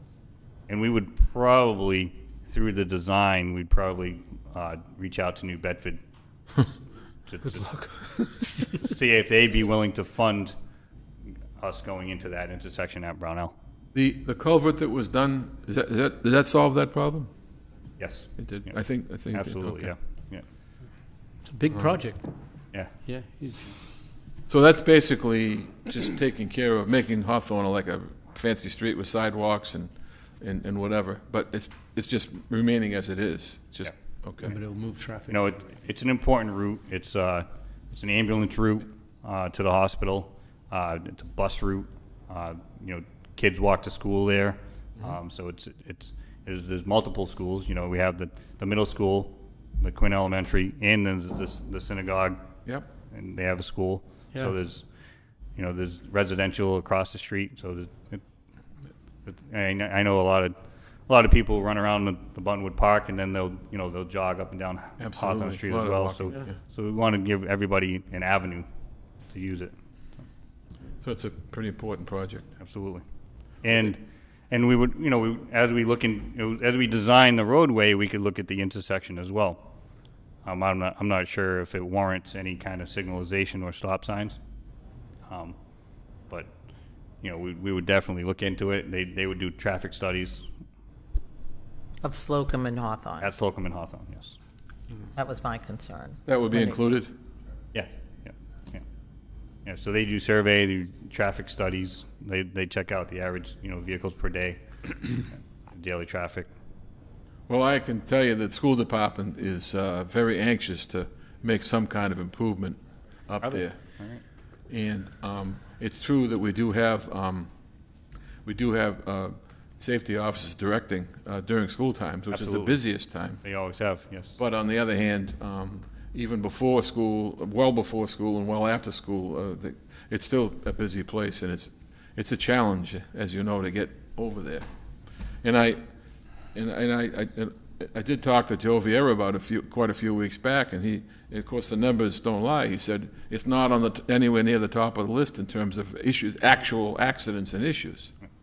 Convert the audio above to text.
And we would probably, through the design, we'd probably uh, reach out to New Bedford. to- to See if they'd be willing to fund us going into that intersection at Brownell. The, the culvert that was done, is that, is that, did that solve that problem? Yes, It did, Yeah. I think, I think. it did. absolutely, Okay. yeah, yeah, It's a big project. yeah. Yeah. huge. So that's basically just taking care of, making Hawthorne like a fancy street with sidewalks and, and, and whatever. But it's, it's just remaining as it is, just, okay. But it'll move traffic. You know, it, it's an important route. It's, uh, it's an ambulance route, uh, to the hospital. Uh, it's a bus route. Uh, you know, kids walk to school there. Um, so it's, it's, there's, there's multiple schools. You know, we have the, the middle school, the Quinn Elementary, and then there's this, the synagogue, Yep, and they have a school. So Yeah. there's, you know, there's residential across the street, so there's, it- it- I, kn- I know a lot of, a lot of people run around the the Buttonwood Park and then they'll, you know, they'll jog up and down Hawthorne Absolutely. Street Lot as of well, so, walking, yeah. so we want to give everybody an avenue to use it, so it's a pretty important project. absolutely. And, and we would, you know, we- as we look in, you know, as we design the roadway, we could look at the intersection as well. Um, I'm not, I'm not sure if it warrants any kind of signalization or stop signs. Um, But, you know, we, we would definitely look into it. They, they would do traffic studies Of Slocum and Hawthorne. at Slocum and Hawthorne, yes. That was my concern. That would be Right. included? Yeah, yeah, yeah. Yeah, so they do survey, they do traffic studies. They, they check out the average, you know, vehicles per day, daily traffic. Well, I can tell you that the school department is uh, very anxious to make some kind of improvement up Are they? there. All right. And um, it's true that we do have, um, we do have uh, safety officers directing uh, during school times, which is the Absolutely. busiest time. They always have, yes. But on the other hand, um, even before school, well before school and well after school, uh, the- it's still a busy place, and it's, it's a challenge, as you know, to get over there. And I, and and I, I- and I did talk to Joe Vieira about a few, quite a few weeks back, and he, and of course, the numbers don't lie. He said, it's not on the, t- anywhere near the top of the list in terms of issues, actual accidents and issues.